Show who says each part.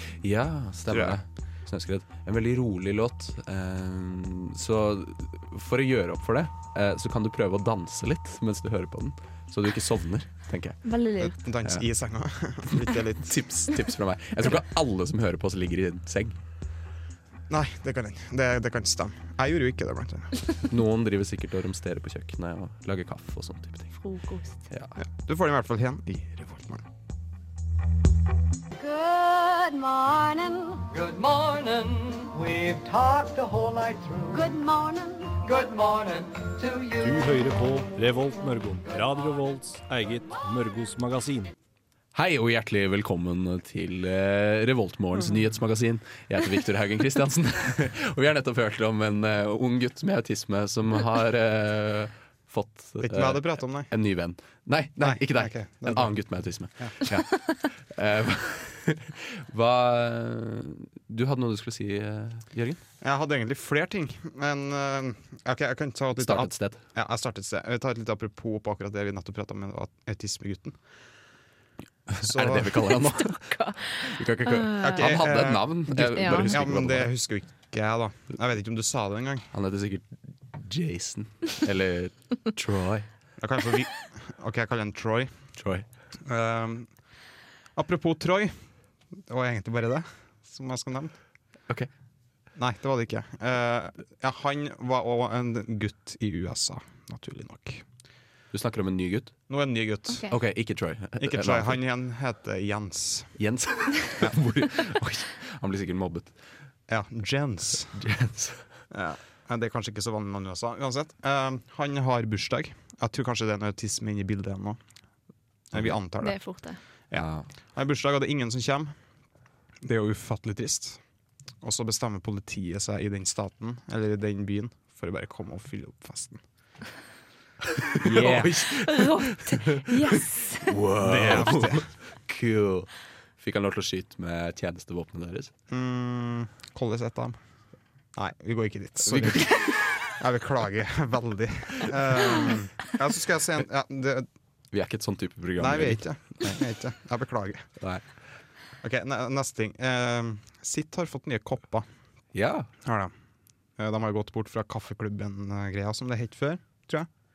Speaker 1: Ja,
Speaker 2: Tror
Speaker 1: stemmer det. Snøskred. En veldig rolig låt. Eh, så for å gjøre opp for det, eh, så kan du prøve å danse litt mens du hører på den. Så du ikke sovner, tenker jeg.
Speaker 3: Veldig lurt.
Speaker 2: eh, Dans i senga. Litt, det er litt
Speaker 1: Tips, tips fra meg. Jeg tror ikke alle som hører på oss, ligger i en seng.
Speaker 2: Nei, det kan den. Det, det kan ikke stemme. Jeg gjorde jo ikke det, blant annet.
Speaker 1: Noen driver sikkert og romsterer på kjøkkenet og lager kaffe og sånne type ting.
Speaker 3: Frokost.
Speaker 1: Ja.
Speaker 2: Du får den i hvert fall hen i Revoltmorgen.
Speaker 4: Good morning.
Speaker 5: Good morning. We've talked the whole night through.
Speaker 4: Good morning.
Speaker 5: Good morning to
Speaker 6: Du
Speaker 5: you.
Speaker 6: hører på Revolt Mørgon. Radio Revolts eget Mørgos magasin.
Speaker 1: Hei og hjertelig velkommen til eh, Revoltmorgens
Speaker 2: Mm.
Speaker 1: nyhetsmagasin. Jeg heter Viktor Haugen Kristiansen. og vi har nettopp hørt om en eh, ung gutt med autisme som har eh, fått
Speaker 2: Det er ikke hva jeg
Speaker 1: eh,
Speaker 2: hadde pratet om, nei.
Speaker 1: en ny venn. Nei, nei,
Speaker 2: Nei,
Speaker 1: ikke deg.
Speaker 2: ok, det er
Speaker 1: en
Speaker 2: bra.
Speaker 1: annen gutt med autisme. Ja. Eh, hva Du hadde noe du skulle si, eh, Jørgen?
Speaker 2: Jeg hadde egentlig flere ting, men eh, ok, jeg kan ta et lite
Speaker 1: Start et sted.
Speaker 2: Ja, jeg startet et sted. Jeg vil ta et lite apropos på akkurat det vi nettopp prata om, med at- autismegutten. Så-
Speaker 1: Er det det vi kaller han nå? Vi kan ikke,
Speaker 2: Ok,
Speaker 1: han hadde
Speaker 2: eh,
Speaker 1: et navn. Jeg
Speaker 3: Ja.
Speaker 1: bare husker
Speaker 2: Ja,
Speaker 1: ikke hva
Speaker 2: men
Speaker 1: det
Speaker 2: det
Speaker 1: var.
Speaker 2: husker jo ikke jeg, da. Jeg vet ikke om du sa det engang.
Speaker 1: Han heter sikkert Jason. Eller Troy.
Speaker 2: Jeg kaller for vi OK, jeg kaller han Troy.
Speaker 1: Troy.
Speaker 2: Um, apropos Troy, det var egentlig bare det som jeg skal nevne.
Speaker 1: Ok.
Speaker 2: Nei, det var det ikke. Eh, ja, han var òg en gutt i USA, naturlig nok.
Speaker 1: Du snakker om en ny gutt?
Speaker 2: Nå er det en ny gutt.
Speaker 3: Ok.
Speaker 1: Ok, ikke Troy.
Speaker 2: Ikke Troy, han igjen heter Jens.
Speaker 1: Jens. Hvor, oi, han blir sikkert mobbet.
Speaker 2: Ja, Jens.
Speaker 1: Jens.
Speaker 2: Ja. Det er kanskje ikke så vanlig navn i USA. Uansett, eh, han har bursdag. Jeg tror kanskje det er en autisme inne i bildet ennå. Eh, Vi antar
Speaker 3: Det
Speaker 2: det.
Speaker 3: er fort, det.
Speaker 1: Ja.
Speaker 2: Han har bursdag, og det er ingen som kommer. Det er jo ufattelig trist. Og så bestemmer politiet seg i den staten, eller i den byen, for å bare komme og fylle opp festen.
Speaker 1: Oi,
Speaker 3: Rått! Yes!
Speaker 1: wow.
Speaker 2: Det er heftig.
Speaker 1: Cool. Fikk han lov til å skyte med tjenestevåpenet deres?
Speaker 2: Mm, Hvordan et av dem? Nei, vi går ikke dit. Sorry. Jeg beklager veldig. Eh, ja, så skal jeg se en ja, det,
Speaker 1: Vi er ikke et sånn type program.
Speaker 2: Nei, vi er ikke det. Vi er ikke det. Jeg beklager.
Speaker 1: Nei.
Speaker 2: Ok, ne Neste ting. Eh, Sitt har fått nye kopper.
Speaker 1: Ja.
Speaker 2: Har de. Eh, de har gått bort fra kaffeklubben-greia, som det het før. tror jeg.